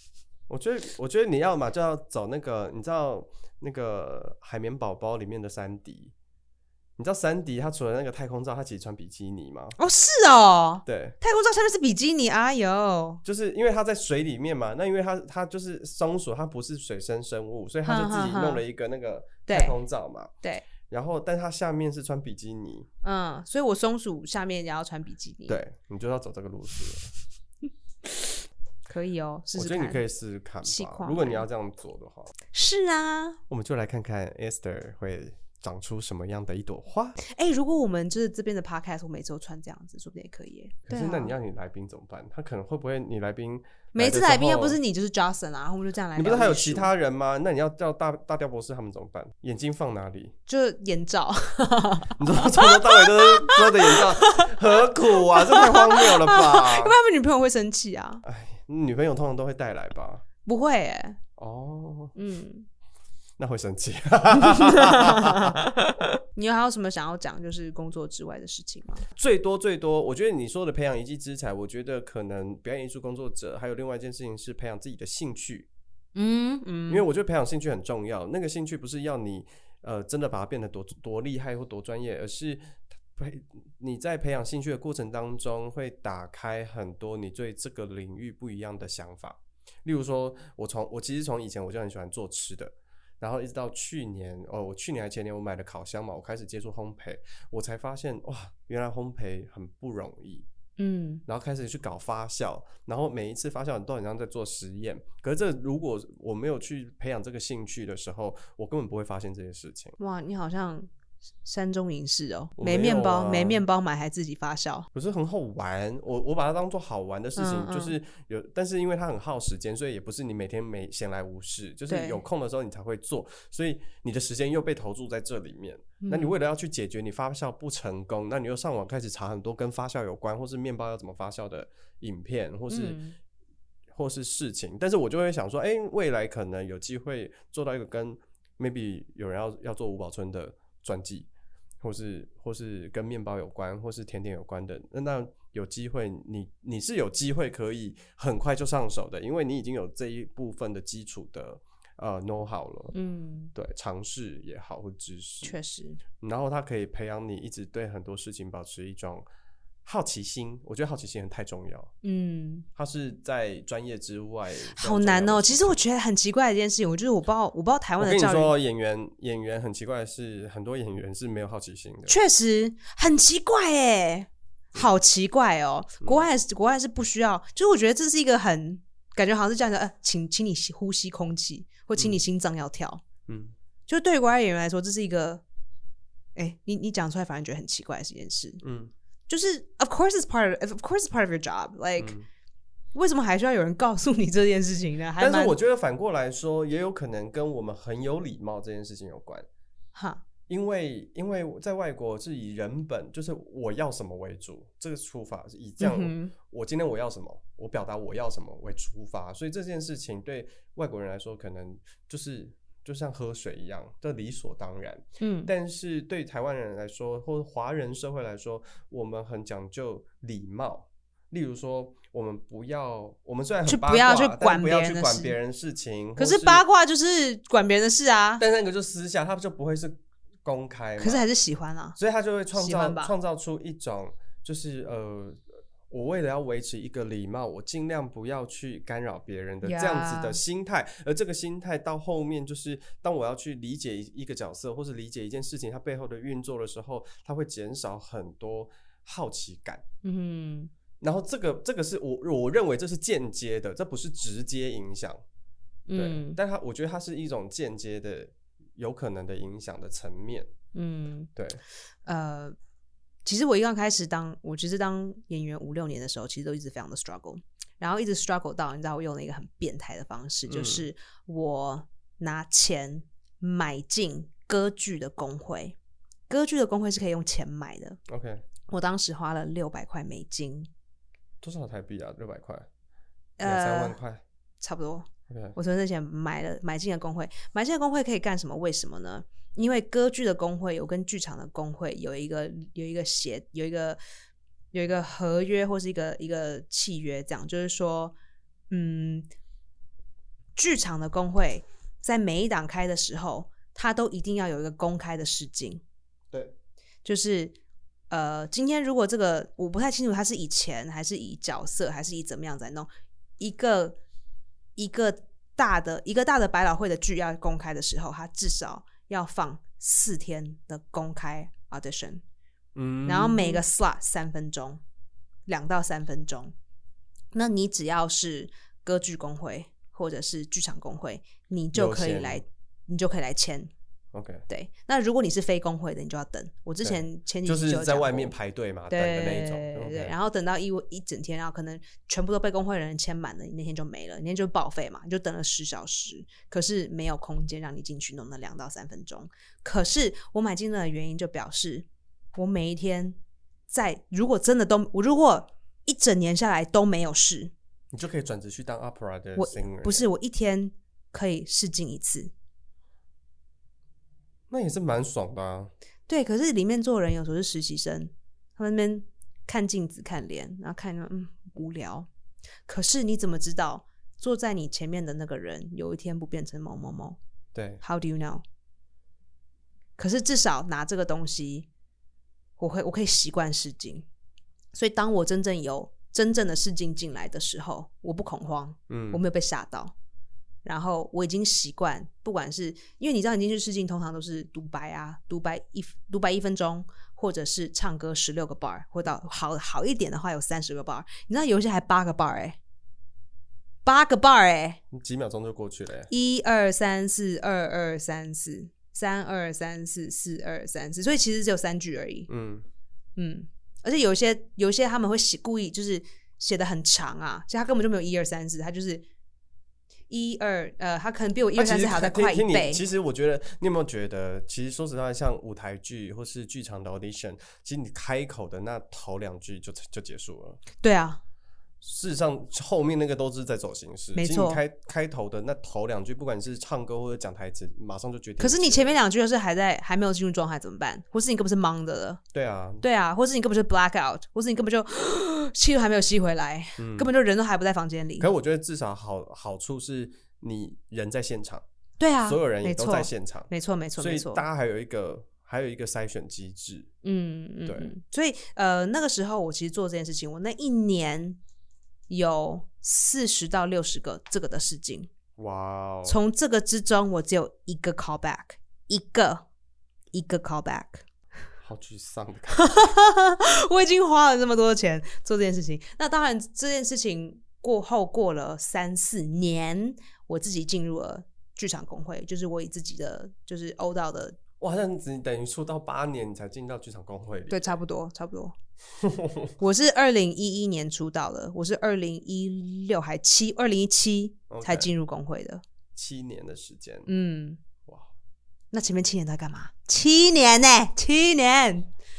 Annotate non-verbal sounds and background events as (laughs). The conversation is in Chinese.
我觉得我觉得你要嘛就要走那个，你知道那个海绵宝宝里面的山迪，你知道山迪他除了那个太空罩，他其实穿比基尼吗？哦是哦，对，太空罩下面是比基尼，哎呦。就是因为它在水里面嘛，那因为它它就是松鼠，它不是水生生物，所以它就自己哼哼哼弄了一个那个嗯对太空罩嘛。对。然后，但它下面是穿比基尼，嗯，所以我松鼠下面也要穿比基尼，，对你就要走这个路数了。可以哦，试我试觉看。得你可以试试看气吧，垮如果你了要这样做的话，是啊，我们就来看看 Esther 会长出什么样的一朵花。哎、如果我们就是这边的 podcast，我每周穿这样子，说不定也可以耶。可对是啊，那你要你来宾怎么办？他可能会不会你来宾每来的次时来宾候要不是，你就是 Johnson 啊，然后我们就这样来聊艺你术。不是还有其他人吗？那你要叫大大雕博士他们怎么办？眼睛放哪里？就是眼罩？ (laughs) 你知道从头到尾都是遮着眼罩， (laughs) 何苦啊？这太荒谬了吧要不！ (laughs) 然他们女朋友会生气啊？女朋友通常都会带来吧？不会哎，哦，嗯，那会生气。啊你有还有什么想要讲就是工作之外的事情吗？最多最多，我觉得你说的培养一技之才，我觉得可能表演艺术工作者还有另外一件事情是培养自己的兴趣。嗯嗯，因为我觉得培养兴趣很重要，那个兴趣不是要你呃真的把它变得多多厉害或多专业，而是培你在培养兴趣的过程当中，会打开很多你对这个领域不一样的想法。例如说，我从我其实从以前我就很喜欢做吃的，然后一直到去年哦，我去年还前年我买了烤箱嘛，我开始接触烘焙，我才发现哇，原来烘焙很不容易。嗯然后开始去搞发酵，然后每一次发酵你都很像在做实验。可是这如果我没有去培养这个兴趣的时候，我根本不会发现这些事情。哇，你好像山中隐士哦，我没没有面包啊没面包买还自己发酵，可是很好玩，我我把它当做好玩的事情，嗯嗯就是有，但是因为它很耗时间，所以也不是你每天没闲来无事，就是对有空的时候你才会做，所以你的时间又被投注在这里面。那你嗯为了要去解决你发酵不成功，那你又上网开始查很多跟发酵有关，或是面包要怎么发酵的影片，或是、嗯或是事情。但是我就会想说，哎、未来可能有机会做到一个跟 maybe 有人要要做五宝村的传记，或是或是跟面包有关，或是甜点有关的。那那有机会，你你是有机会可以很快就上手的，因为你已经有这一部分的基础的呃 know how 了，嗯，对，尝试也好或知识，确实，然后它可以培养你一直对很多事情保持一种好奇心。我觉得好奇心很太重要，嗯，它是在专业之外。好难哦。其实我觉得很奇怪的一件事情，我就是我不知道，我不知道台我湾跟的你教育。说，演员演员很奇怪的是，很多演员是没有好奇心的。确实很奇怪哎，好奇怪哦。嗯国外国外是不需要，就是我觉得这是一个很感觉好像是这样的，呃，请请你吸呼吸空气，或请你嗯心脏要跳。嗯，就对于国外演员来说，这是一个，哎、你你讲出来反而觉得很奇怪的一件事。嗯就是 of course it's part of of course it's part of your job. Like、嗯为什么还需要有人告诉你这件事情呢？还但蛮是我觉得反过来说，也有可能跟我们很有礼貌这件事情有关，哈，因为因为在外国是以人本，就是我要什么为主，这个出发是以这样、嗯哼我今天我要什么，我表达我要什么为出发，所以这件事情对外国人来说，可能就是就像喝水一样，这理所当然。嗯，但是对台湾人来说，或华人社会来说，我们很讲究礼貌。例如说，我们不要，我们虽然就很八不要卦，去但管不别要人去的管事别人事情。可或是八，卦就是管别人的事啊，但那个就私下，他就不会是公开嘛。可是还是喜欢啊。所以他就会创喜欢造吧创造出一种，就是呃，我为了要维持一个礼貌，我尽量不要去干扰别人的这样子的 Yeah 心态。而这个心态到后面，就是当我要去理解一一个角色或是理解一件事情它背后的运作的时候，它会减少很多好奇感。嗯然后这个这个是我我认为这是间接的，这不是直接影响。对，嗯但它我觉得它是一种间接的有可能的影响的层面。嗯对，呃，其实我一刚开始当我其实当演员五六年的时候，其实都一直非常的 struggle，然后一直 struggle 到你知道我用了一个很变态的方式，就嗯是我拿钱买进歌剧的工会，歌剧的工会是可以用钱买的， OK，我当时花了六百块美金，多少台币啊？六百块，两三呃万，块。差不多， OK，我存这钱买了买进了工会，买进了工会可以干什么？为什么呢？因为歌剧的工会有跟剧场的工会有一个有一个协有一个有一个合约或是一个一个契约，这样就是说，嗯，剧场的工会在每一档开的时候，它都一定要有一个公开的试镜，对，就是呃，今天如果这个我不太清楚，它是以钱还是以角色，还是以怎么样在弄一个一个大的一个大的百老汇的剧要公开的时候，它至少要放四天的公开 audition，嗯然后每个 slot 三分钟，两到三分钟。那你只要是歌剧工会或者是剧场工会，你就优可以先来，你就可以来签。 OK，对，那如果你是非工会的，你就要等。我之对前前几就集有是在讲外过面排队嘛，等对的那一种。对对， OK，然后等到一一整天，然后可能全部都被工会的人签满了，你那天就没了，你那天就报废嘛，你就等了十小时，可是没有空间让你进去弄那两到三分钟。可是我买进了的原因就表示，我每一天在如果真的都我如果一整年下来都没有事，你就可以转职去当 opera 的我 singer，不？是我一天可以试镜一次。那也是蛮爽的啊。对，可是里面做人有时候是实习生，他们那边看镜子、看脸，然后看着嗯无聊。可是你怎么知道坐在你前面的那个人有一天不变成某某某对， ？How do you know？可是至少拿这个东西，我会我可以习惯试镜，所以当我真正有真正的试镜进来的时候，我不恐慌，嗯，我没有被吓到。然后我已经习惯，不管是因为你知道，你进去试镜通常都是独白啊，独白一独白一分钟，或者是唱歌十六个 bar，或到好好一点的话有三十个 bar。你知道有一些还八个 bar 哎、八个 bar 哎、几秒钟就过去了耶。一二三四二二三四三二三四四二三四，所以其实只有三句而已。嗯，嗯，而且有一些有一些他们会写故意就是写的很长啊，其实他根本就没有一二三四，他就是一二呃，他可能比我一那二啊其三实四还要再看快听一听你，倍。其实我觉得，你有没有觉得，其实说实话，像舞台剧或是剧场的 audition，其实你开口的那头两句就就结束了。对啊，事实上，后面那个都是在走形式。没其实你错开开头的那头两句，不管是唱歌或者讲台词，马上就决定。可是你前面两句要是还在还没有进入状态怎么办？或是你根本是懵的了，对啊，对啊，或是你根本就 black out，或是你根本就 (gasps) 气都还没有吸回来，嗯根本就人都还不在房间里可。我觉得至少好好处是你人在现场，对啊，所有人也没都错在，现场，没错，没错，所没以错。大家还有一个还有一个筛选机制。嗯嗯，对嗯所以呃，那个时候我其实做这件事情，我那一年有四十到六十个这个的试镜，哇哦，从这个之中我只有一个 callback，一个一个 callback。好沮丧的感觉。 (laughs) 我已经花了这么多钱做这件事情，那当然这件事情过后过了三四年，我自己进入了剧场工会，就是我以自己的就是欧道的，哇，那你只等于出道八年，你才进到剧场工会里。对，差不多差 (laughs) 不多。我是二零一一年出道的，我是二零一六还七二零一七 OK 才进入工会的。七年的时间，嗯，哇，那前面七年都在干嘛？七年呢、七年。